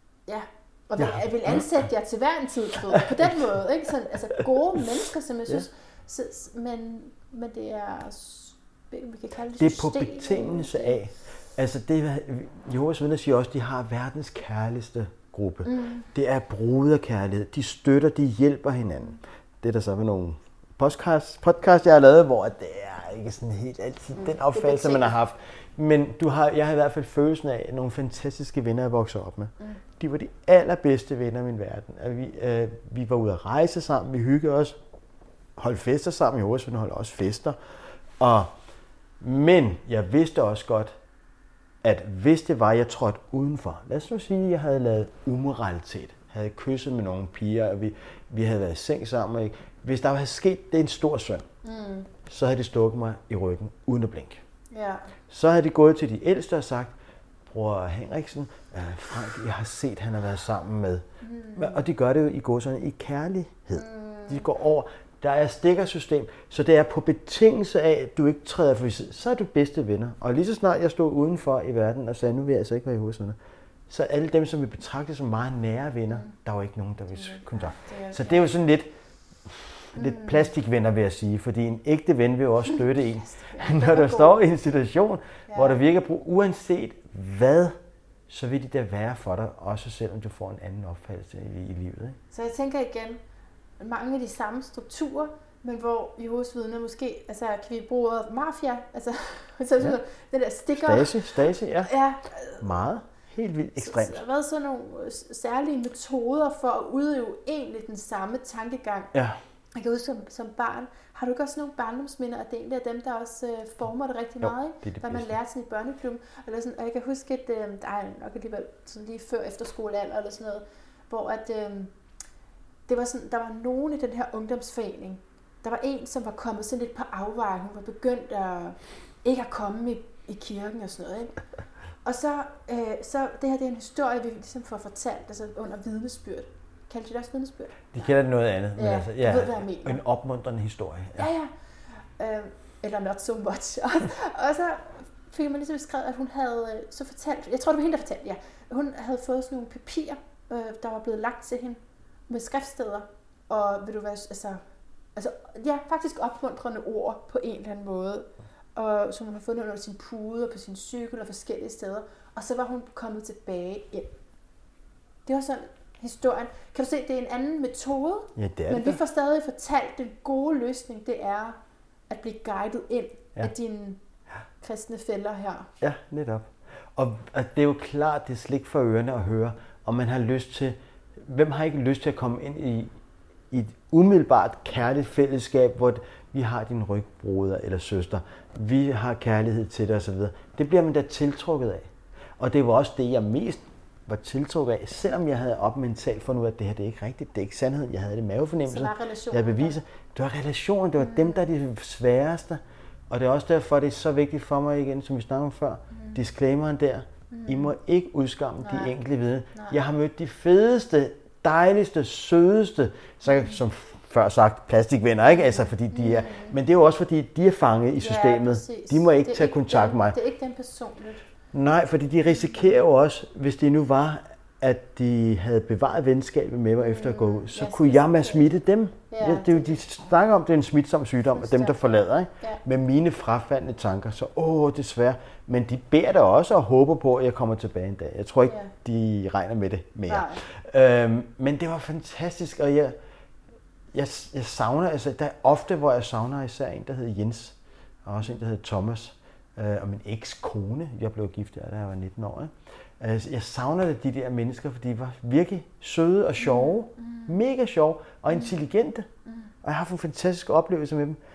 ja, og vil, Ja. jeg vil ansætte jer til hver en tid, på den måde. Ikke? Sådan, altså gode mennesker, som jeg Ja. synes, så, s- men, men det er, vi kan kalde det Det er på betingelse af, altså det, Jehovas vidner siger også, at de har verdens kærligste gruppe. Mm. Det er bruderkærlighed. De støtter, de hjælper hinanden. Det er der så med nogle podcast, podcast jeg har lavet, hvor det er ikke sådan helt altid Mm, den opfattelse, man har haft. Men du har, jeg har i hvert fald følelsen af nogle fantastiske venner, jeg voksede op med. Mm. De var de allerbedste venner i min verden. At vi, øh, vi var ude at rejse sammen, vi hyggede os, holdt fester sammen. Jehovas vidner holdt også fester. Og, men jeg vidste også godt, at hvis det var, jeg trådte udenfor, lad os nu sige, at jeg havde lavet umoralitet, havde kysset med nogle piger, og vi, vi havde været i seng sammen, ikke? hvis der havde sket det er en stor søn, Mm. så havde de stukket mig i ryggen uden at blinke. Ja. Så havde de gået til de ældste og sagt, bror Henriksen, øh, Frank, jeg har set, han har været sammen med. Mm. Og de gør det jo i godserne i kærlighed. Mm. De går over. Der er stikkersystem, så det er på betingelse af, at du ikke træder for. Så er du bedste venner. Og lige så snart jeg stod udenfor i verden og sagde, nu vil jeg altså ikke være i hovedsvenner, så alle dem, som vi betragter som meget nære venner, mm. der var ikke nogen, der ville kontakt. Det er, Så det er jo sådan lidt, lidt plastikvenner, vil jeg sige, fordi en ægte ven vil jo også støtte en, når du står i en situation, ja. hvor der virker brug, uanset hvad, så vil de da være for dig, også selvom du får en anden opfattelse i, i livet. Ikke? Så jeg tænker igen, mange af de samme strukturer, men hvor Jehovas vidner måske, altså kan vi bruge ordet mafia, altså så ja. Det der stikker. Stasi, Stasi, ja. Ja, Meget. Helt vildt ekstremt. Så, så der har været sådan nogle øh, særlige metoder for at udøve egentlig den samme tankegang. Ja. Jeg kan huske som, som barn, har du ikke også nogle barndomsminder, at det egentlig er dem, der også øh, former det rigtig Jo, meget, ikke? det er det Hvad man lærte sådan i børneklubben. Eller sådan, og jeg kan huske, at øh, der er nok alligevel sådan lige før efterskolealder eller sådan noget, hvor at, øh, det var sådan, der var nogen i den her ungdomsforening, der var en, som var kommet sådan lidt på afveje. Hun var begyndt at ikke at komme i, i kirken og sådan noget. Ikke? Og så, øh, så det her det er en historie, vi ligesom får fortalt altså under vidnesbyrd. Kaldte de det også vidnesbyrd? De kalder det noget andet. Men Ja, altså, jeg ved, hvad jeg mener. En opmuntrende historie. Ja, ja. Øh, eller not so much. og, og så fik man ligesom beskrevet, at hun havde øh, så fortalt, jeg tror det var hende, der fortalte, ja, hun havde fået sådan nogle papirer, øh, der var blevet lagt til hende med skriftsteder, og vil du være, altså, altså, ja, faktisk opmuntrende ord på en eller anden måde, og som hun har fundet under sin pude og på sin cykel og forskellige steder, og så var hun kommet tilbage ind. Det var sådan historien. Kan du se, det er en anden metode, Ja, det er men det. vi får stadig fortalt, den gode løsning, det er at blive guidet ind. Ja. af dine kristne fælder her. Ja, netop. Og, og det er jo klart, det er slik for ørerne at høre, om man har lyst til, hvem har ikke lyst til at komme ind i, i et umiddelbart kærligt fællesskab, hvor vi har din rygbroder eller søster, vi har kærlighed til dig osv. Det bliver man da tiltrukket af. Og det var også det, jeg mest var tiltrukket af, selvom jeg havde op mentalt fundet ud af, at det her det er ikke rigtigt, det er ikke sandheden, jeg havde det mavefornemmelse. Jeg havde beviser. Det var relationen, det var mm. dem, der er de sværeste. Og det er også derfor, det er så vigtigt for mig igen, som vi snakkede om før, mm. disclaimeren der. Mm. I må ikke udskamme Nej. de enkelte vidne. Nej. Jeg har mødt de fedeste, dejligste, sødeste, så, som før sagt, plastikvenner, ikke? Altså, fordi de er, men det er jo også fordi, de er fanget i systemet. præcis. de må ikke tage kontakt med mig. Det er ikke den personligt. Nej, fordi de risikerer jo også, hvis det nu var, at de havde bevaret venskabet med mig efter at gå ud, så Ja, kunne jeg med smitte dem. Ja, Ja, det er jo, de snakker om, det er en smitsom sygdom, at dem, der forlader, ikke? Ja. med mine frafaldende tanker, så åh, desværre. Men de beder da også og håber på, at jeg kommer tilbage en dag. Jeg tror ikke, Ja. de regner med det mere. Nej. Øhm, men det var fantastisk, og jeg, jeg, jeg savner, altså der er ofte, hvor jeg savner især en, der hedder Jens, og også en, der hedder Thomas, øh, og min ekskone, jeg blev gift der, da jeg var 19 år. Altså, jeg savner da de der mennesker, fordi de var virkelig søde og sjove, mm. mega sjove og intelligente. Mm. Og jeg har haft en fantastisk oplevelse med dem.